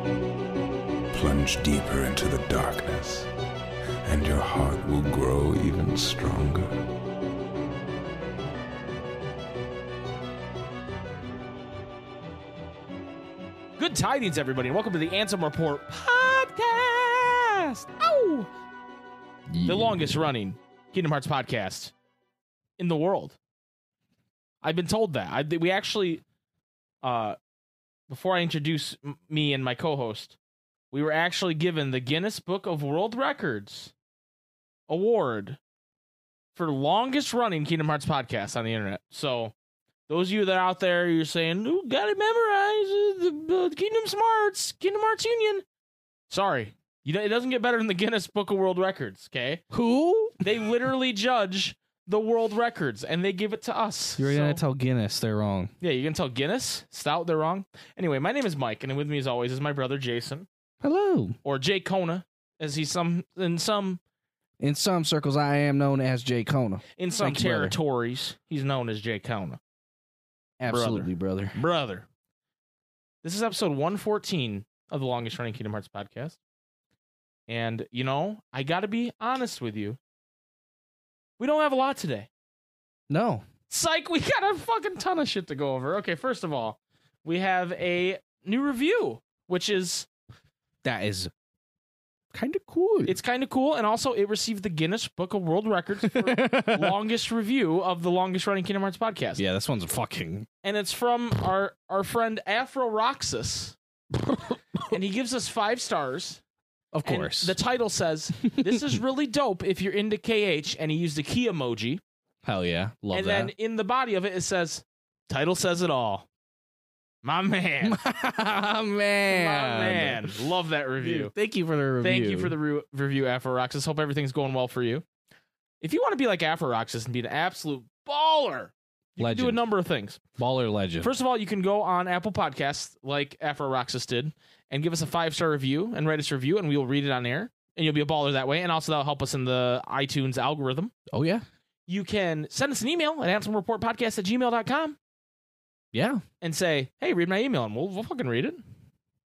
Plunge deeper into the darkness, and your heart will grow even stronger. Good tidings, everybody, and welcome to the Ansem Report podcast. Ow! The longest running Kingdom Hearts podcast in the world. I've been told that. I, we actually, uh, before I introduce m- me and my co host, we were actually given the Guinness Book of World Records award for longest running Kingdom Hearts podcast on the internet. So, those of you that are out there, you're saying, "Ooh, got to memorize uh, the uh, Kingdom Smarts, Kingdom Hearts Union." Sorry, you know, it doesn't get better than the Guinness Book of World Records. Okay, Who? they literally judge the world records and they give it to us. You're So- gonna tell Guinness they're wrong. yeah, you're gonna tell Guinness Stout they're wrong. Anyway, my name is Mike, and with me as always is my brother Jason Hello. or Jay Kona, as he's some in some In some circles, I am known as Jay Kona. in some Thank you, brother. territories he's known as Jay Kona. Absolutely, brother. brother. This is episode 114 of the longest running Kingdom Hearts podcast. And, you know, I got to be honest with you. We don't have a lot today. No. Psych, we got a fucking ton of shit to go over. Okay, first of all, we have a new review, which is That is kind of cool. it's kind of cool and also it received the Guinness Book of World Records for longest review of the longest running Kingdom Hearts podcast. yeah, this one's fucking. and it's from our our friend Afro Roxas. and he gives us five stars. Of And course. the title says, This is really dope if you're into KH. And he used a key emoji. Hell yeah, love and then that. in the body of it, it says, Title says it all. My man. My man, man. Love that review. Dude, thank you for the review. Thank you for the re- review, Afro Roxas. Hope everything's going well for you. If you want to be like Afro Roxas and be an absolute baller, you can do a Legend. number of things. baller legend. First of all, you can go on Apple Podcasts like Afro Roxas did and give us a five star review and write us a review, and we will read it on air. And you'll be a baller that way. And also, that'll help us in the iTunes algorithm. oh yeah, You can send us an email at handsomereportpodcast at gmail.com yeah. and say, hey, read my email, and we'll, we'll fucking read it. What